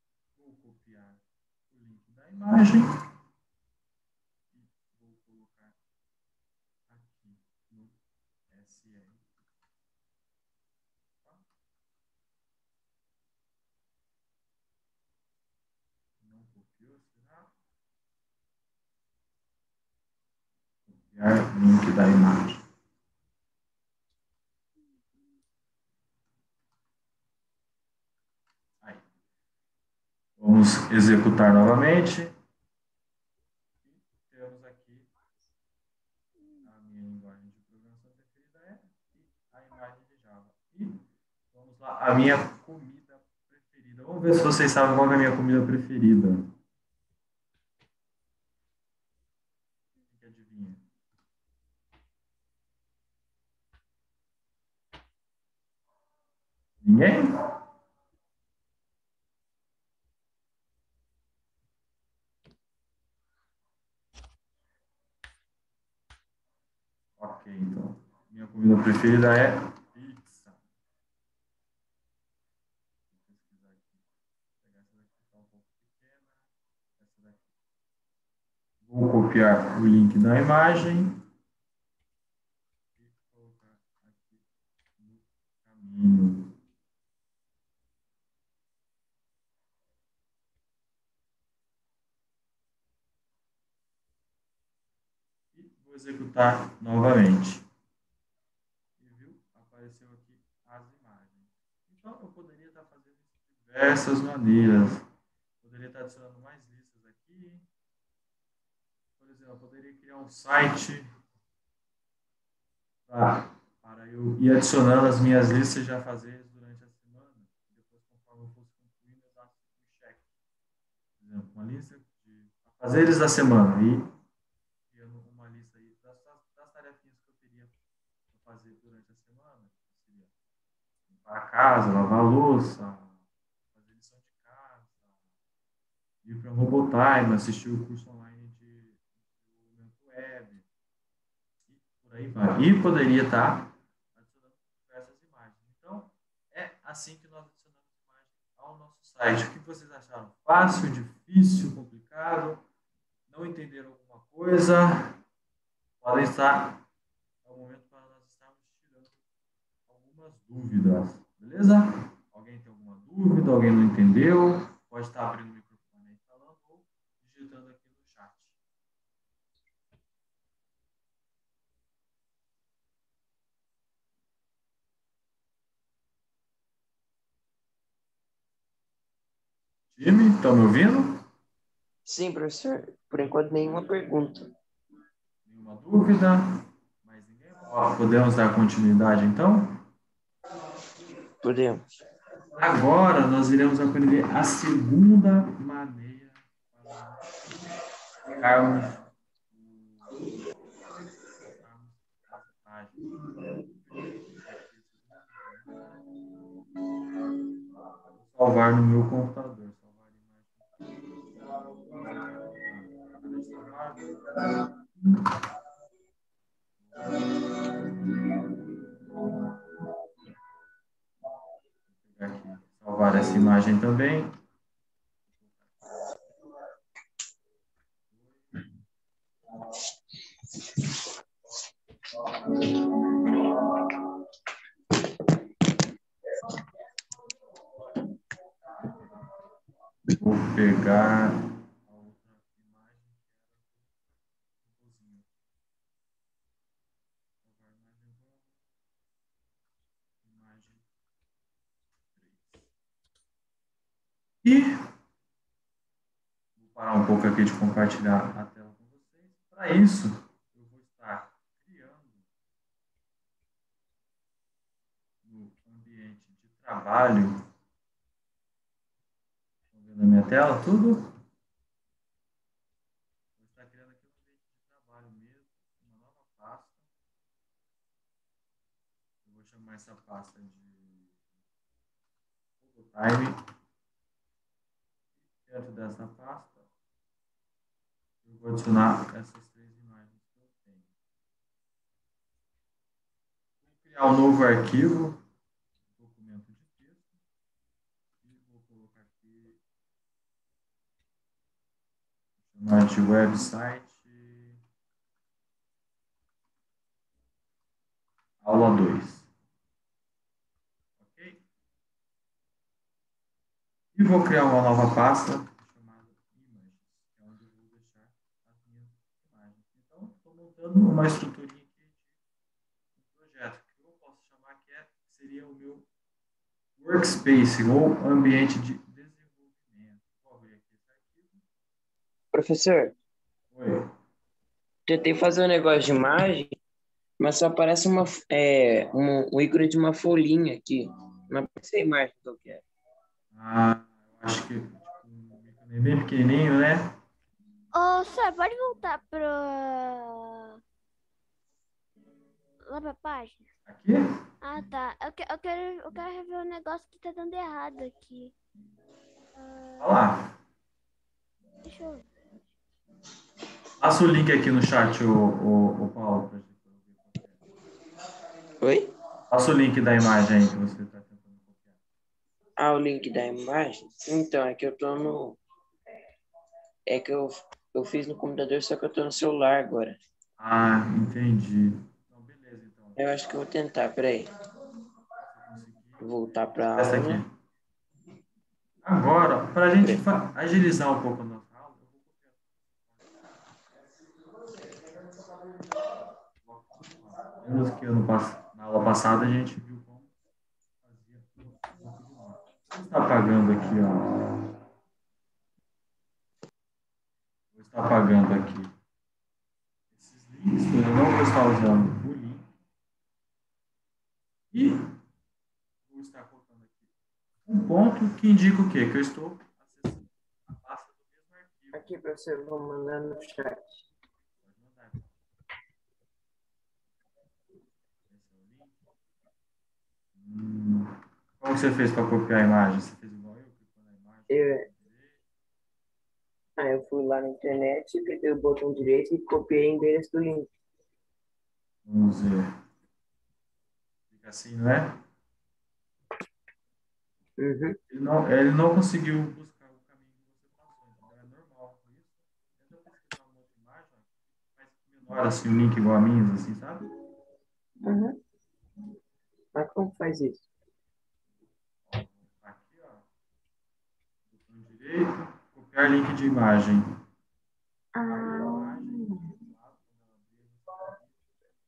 Vou copiar o link da imagem. E vou colocar aqui no SL. Tá? Não copiou, será? Copiar link da imagem. Aí. Vamos executar novamente. Temos aqui a minha linguagem de programação preferida é a imagem de Java. Vamos lá, a minha comida preferida. Vamos ver se vocês sabem qual é a minha comida preferida. Quem que adivinha? Ninguém? Ok, então. Minha comida preferida é pizza. Vou pesquisar aqui. Pegar essa daqui, tá um pouco pequena. Essa daqui. Vou copiar o link da imagem. E colocar aqui no caminho. E vou executar novamente. E viu? Apareceu aqui as imagens. Então, eu poderia estar fazendo de diversas maneiras. Poderia estar adicionando mais listas aqui. Por exemplo, eu poderia criar um site pra, para eu ir adicionando as minhas listas já fazer durante a semana. Depois, conforme eu fosse concluindo, eu dava um check. Por exemplo, uma lista de fazeres da semana. E criando uma lista aí das, das tarefinhas que eu teria para fazer durante a semana. que Seria a casa, lavar a louça, fazer lição de casa, ir para Robotime, assistir o curso online de desenvolvimento web, e por aí vai. E poderia estar adicionando diversas imagens. Então, é assim que nós adicionamos imagens ao nosso site. O que vocês acharam? Fácil, difícil, complicado? Não entenderam alguma coisa? Podem estar. É o momento para nós estarmos tirando algumas dúvidas. Beleza? Alguém tem alguma dúvida? Alguém não entendeu? Pode estar abrindo o microfone aí falando ou digitando aqui no chat. Time, estão me ouvindo? Sim, professor. Por enquanto, nenhuma pergunta. Nenhuma dúvida? Mais ninguém? Ó, Podemos dar continuidade então? Podemos. Agora nós iremos aprender a segunda maneira para. Vou salvar no meu computador. Salvar imagem. Salvar essa imagem também. E vou parar um pouco aqui de compartilhar a tela com vocês. Para isso, eu vou estar criando no ambiente de trabalho. Estão vendo a minha tela? Tudo? Vou estar criando aqui no ambiente de trabalho mesmo, uma nova pasta. Eu vou chamar essa pasta de Phototime. Dentro dessa pasta, eu vou adicionar essas três imagens que eu tenho. Vou criar um novo arquivo, documento de texto, e vou colocar aqui, chamar de website aula 2. Ok? E vou criar uma nova pasta chamada Images, que é onde eu vou deixar as minhas imagens. Então, estou montando uma estruturinha aqui de um projeto, que eu posso chamar que é, seria o meu workspace, ou ambiente de desenvolvimento. Vou abrir aqui esse arquivo. Professor, Oi. tentei fazer um negócio de imagem, mas só aparece uma, é, um, um ícone de uma folhinha aqui. Não aparece a imagem que eu quero. Ah, eu acho que tipo, um bem pequenininho, né? Ô, senhor, pode voltar pro... lá pra página. Aqui? Ah, tá. Eu, que, eu, quero, eu quero rever um negócio que tá dando errado aqui. Ah, Olha lá. deixa eu ver. Passa o link aqui no chat, o, o, o Paulo. pra gente ver. Oi? Passa o link da imagem aí que você copiar. Ah, o link da imagem? Então, é que eu tô no. É que eu, eu fiz no computador, só que eu tô no celular agora. Ah, entendi. Então, beleza, então. Eu acho que eu vou tentar, peraí. Voltar pra Essa aula. aqui. Agora, para a gente agilizar um pouco a nossa aula, eu vou copiar. Que ano na aula passada a gente viu como fazia um pouco de nota. Você está apagando aqui, ó. Vou estar apagando aqui esses links, eu não vou estar usando o link. E vou estar colocando aqui um ponto que indica o quê? Que eu estou acessando a pasta do mesmo arquivo. Aqui, professor, vou mandar no chat. Pode mandar. Esse é. Hum, Como você fez para copiar a imagem? Você fez igual eu? Na imagem? Eu- Aí eu fui lá na internet, apertei o botão direito e copiei o endereço do link. Vamos ver. Fica assim, não é? Uhum. Ele não, ele não conseguiu buscar o caminho que você passou, então é normal com isso. Tenta pesquisar uma outra imagem, faz menor assim, o link igual a minhas, assim, sabe? Uhum. Mas como faz isso? Aqui, ó. Botão direito, copiar link de imagem. Ah,